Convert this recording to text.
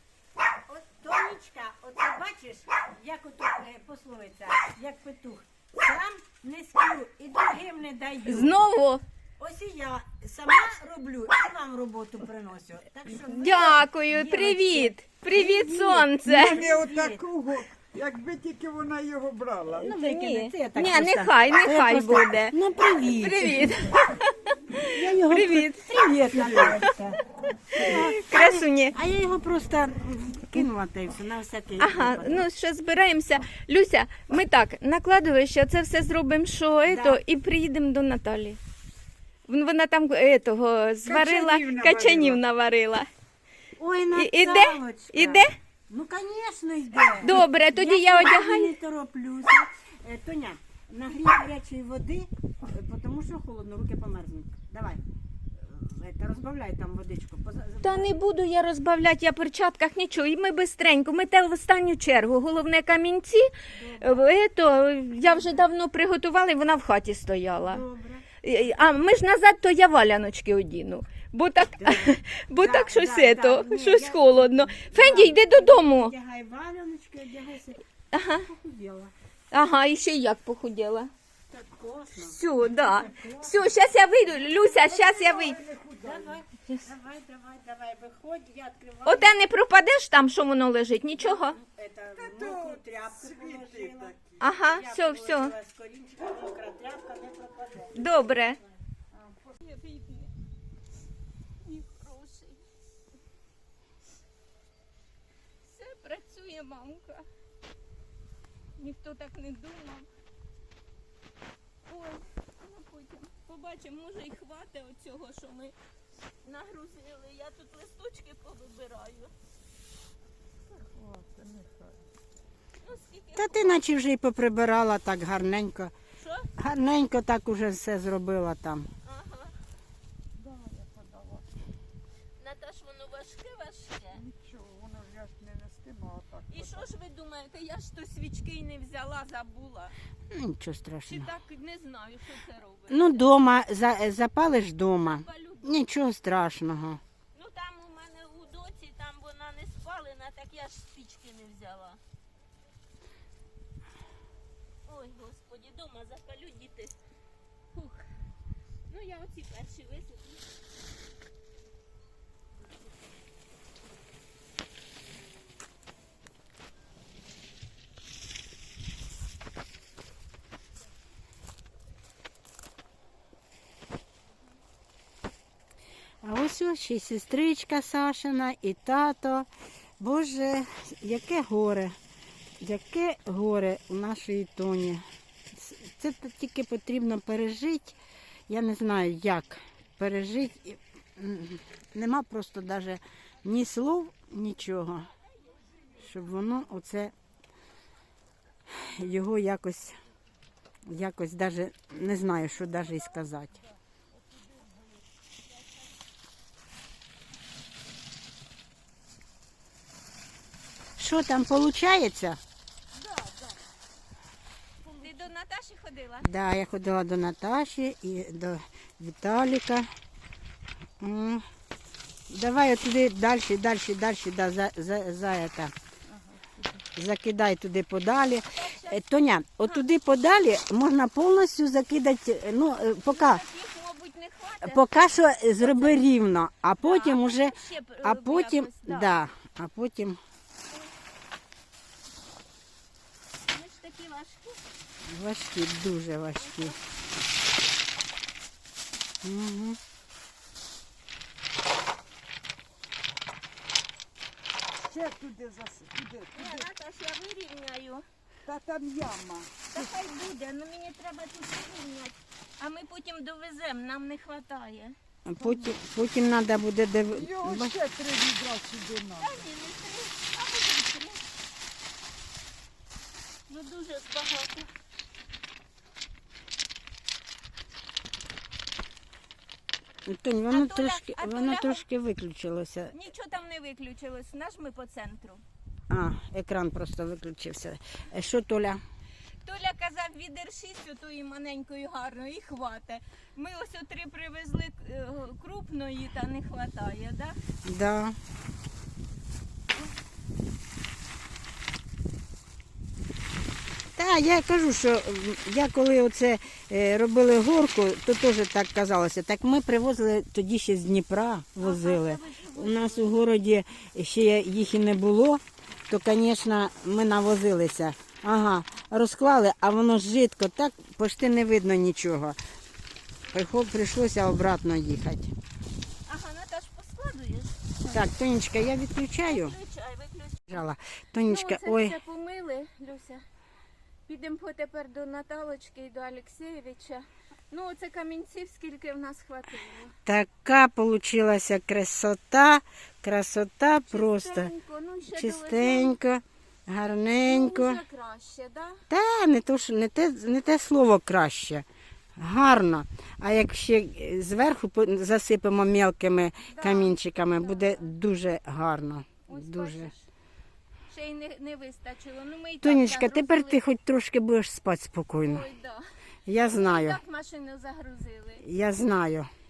От, Тонечка, оце бачиш, як ото е, пословиця, як петух. Сам не сплю і другим не даю. Знову Ось і я сама роблю і вам роботу приношу. Так що ви, дякую, дівочки, привіт! Привіт, Привіт. сонце! Не отакого, якби тільки вона його брала. Ну, Ні, викине, це я так Ні, просто- нехай, нехай просто- буде. Ну, привіт. Привіт, Я його Привіт. Привіт, Наталочка. красуні. А я його просто кинула та й все, на всякий Ага, випадок. ну що збираємося. Люся, ми так, на кладовище це все зробимо, що ето, і приїдемо до Наталі. Вон- Вона там етого зварила, Качанів качанів наварила. Ой, І- іде? Наталочка. Іде? Ну, звісно, йде. Добре, тоді я сьогодні одягаю. не тороплюся. Е, Тоня, нагрій гарячої води, е, тому що холодно, руки померзнуть. Давай. Е, Та розбавляй там водичку. Поза- Та не буду я розбавляти, я в перчатках нічого. І ми бистренько, ми те в останню чергу. Головне камінці. е, Ето, я вже давно приготувала, і вона в хаті стояла. Добре. Е, А ми ж назад, то я валяночки одіну. Бо так, бо Да, так щось да, ето, да, щось я- холодно. Фенді, йди додому. Одягай валяночки, одягайся. Ага, Похуділа. ага, і ще й як похуділа. Так косно. Все, да. Все, зараз я вийду. Люся, зараз я вийду. Давай, давай, давай, давай, виходь, я відкриваю. Оте не пропадеш там, що воно лежить, нічого. Это, мокру тряпку положила. Ага, все, все. корінчика, мокра тряпка не пропаде. Добре. Все працює, мамка. Ніхто так не думав. Ой, ну потім побачимо, може й хватить оцього, що ми нагрузили. Я тут листочки повибираю. Ну, скільки Та ти наче вже й поприбирала так гарненько. що? Гарненько так уже все зробила там. Ага. Наташ, воно важке, важке. Нічого, воно ж я ж не нестима отак. І що ж ви думаєте, я ж то свічки й не взяла, забула. Ну, Нічого Чи страшного. так не знаю, що це робить. Ну, дома, за, запалиш дома. Нічого страшного. Ну там у мене у доці, там вона не спалена, так я ж спічки не взяла. Ой, господі, дома запалю діти. Фух. Ну я оці перші висиплю. ось ось ще сестричка Сашина, і тато. Боже, яке горе, яке горе у нашої Тоні. Це тільки потрібно пережити. Я не знаю, як пережити. Нема просто навіть ні слов, нічого. Щоб воно оце його якось, якось даже не знаю, що навіть і сказати. Що там виходить? Ти до Ходила? Да, я ходила до Наташі і до Віталіка. М. Давай туди далі, далі, далі, да, за, за, за это. Закидай туди подалі. Е, Тоня, отуди подалі можна повністю закидати, е, ну, е, поки, Їх, мабуть, не хватить. поки що зроби рівно, а потім уже, Ще б, а е, потім, якось, да. да, а потім Вони ж такі важкі. Важкі, дуже важкі. Угу. Ще туди заси, туди, Ні. Наташ, я вирівняю. Та там яма. Та хай буде, ну мені треба тут вирівняти. А ми потім довеземо, нам не вистачає. Потім, потім треба буде дивитися. Його ще три відра сюди надо. Та ні, не три, а потім три. Ну дуже багато. Тонь, воно А трошки, а воно трошки виключилося. Нічого там не виключилось, наш ми по центру. А, екран просто виключився. Е, Що Толя? Толя казав, відершись отої маленької гарної і хвате. Ми ось три привезли е, крупної, та не хватає, да? Да. Та я кажу, що я коли оце е, робили горку, то теж так казалося. Так ми привозили тоді ще з Дніпра, возили. У нас у городі ще їх і не було, то, звісно, ми навозилися. Ага, розклали, а воно жидко, так почти не видно нічого. Прийшлося обратно їхати. Ага, Наташ, поскладуєш? Так, Тонечка, я відключаю. Виключай, виключай. Тонечка, ну, ой, помили, Люся. Підемо тепер до Наталочки і до Олексєєвича. Ну, оце камінців, скільки в нас хватило. така получилася красота, красота просто Чистенько, ну, ще чистенько, гарненько. Ну, вже краще, да? Та не то, що не те, не те слово краще. Гарно. А як ще зверху по- засипемо мелкими Да, камінчиками, да. буде дуже гарно. Ось Дуже. бачиш. Ще й не, не вистачило. Ну, ми і так Тонечка, тепер ти хоч трошки будеш спати спокійно. Ой, да. Я Ми і знаю, так машину загрузили. я знаю.